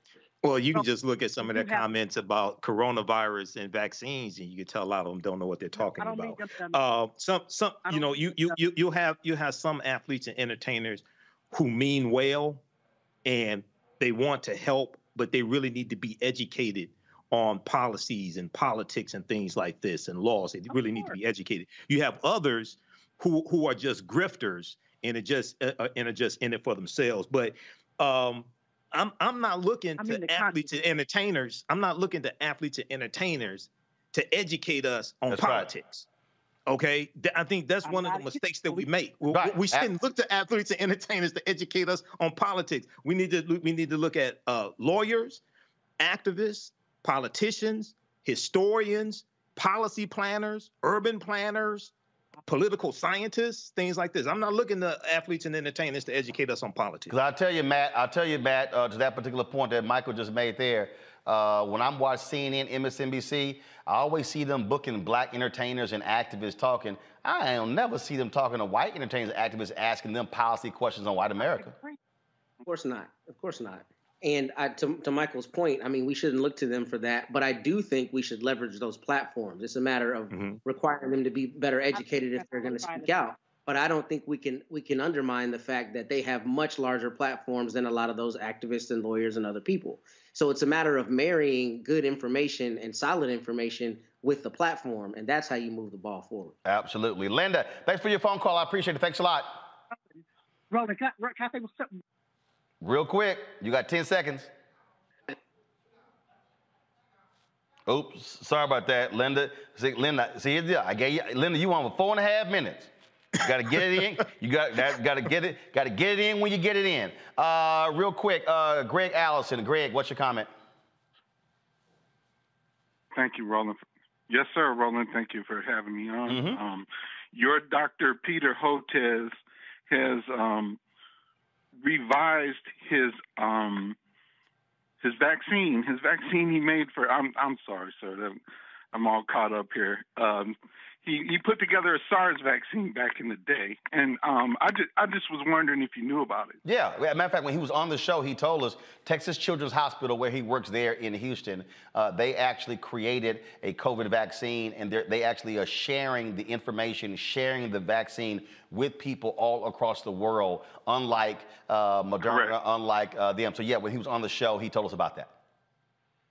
Well, you can just look at some of their comments about coronavirus and vaccines, and you can tell a lot of them don't know what they're talking about. Uh, some, some, you know, you you you you have you have some athletes and entertainers who mean well, and they want to help, but they really need to be educated on policies and politics and things like this and laws. They really need to be educated. You have others who who are just grifters and are just uh, uh, and are just in it for themselves. But um, I'm I'm not looking I mean to athletes and entertainers. I'm not looking to athletes and entertainers to educate us on That's right. politics. Okay, Th- I think that's I'm one of the mistakes that we make. We, Right. we shouldn't look to athletes and entertainers to educate us on politics. We need to look- we need to look at uh, lawyers, activists, politicians, historians, policy planners, urban planners, political scientists, things like this. I'm not looking to athletes and entertainers to educate us on politics. Because I'll tell you, Matt, I'll tell you, Matt, uh, to that particular point that Michael just made there. Uh, when I'm watching CNN, MSNBC, I always see them booking black entertainers and activists talking. I don't never see them talking to white entertainers and activists asking them policy questions on white America. Of course not. Of course not. And I, to, to Michael's point, I mean, we shouldn't look to them for that, but I do think we should leverage those platforms. It's a matter of mm-hmm. requiring them to be better educated if they're going to speak out. But I don't think we can we can undermine the fact that they have much larger platforms than a lot of those activists and lawyers and other people. So it's a matter of marrying good information and solid information with the platform, and that's how you move the ball forward. Absolutely. Linda, thanks for your phone call. I appreciate it. Thanks a lot. Roland, can I, can I say something? Real quick, you got 10 seconds. Oops, sorry about that, Linda. See, Linda, see, yeah, I gave you, Linda, you on for four and a half minutes. You got to get it in. You got that. Got to get it. Got to get it in when you get it in. Uh, real quick, uh, Greg Allison. Greg, what's your comment? Thank you, Roland. Yes, sir, Roland. Thank you for having me on. Mhm. Um, your Dr. Peter Hotez has um, revised his um, his vaccine. His vaccine he made for. I'm I'm sorry, sir. that- I'm all caught up here. Um, he he put together a SARS vaccine back in the day, and um, I just I just was wondering if you knew about it. Yeah, as a matter of fact, when he was on the show, he told us Texas Children's Hospital, where he works there in Houston, uh, they actually created a COVID vaccine, and they actually are sharing the information, sharing the vaccine with people all across the world, unlike uh, Moderna, unlike uh, them. So yeah, when he was on the show, he told us about that.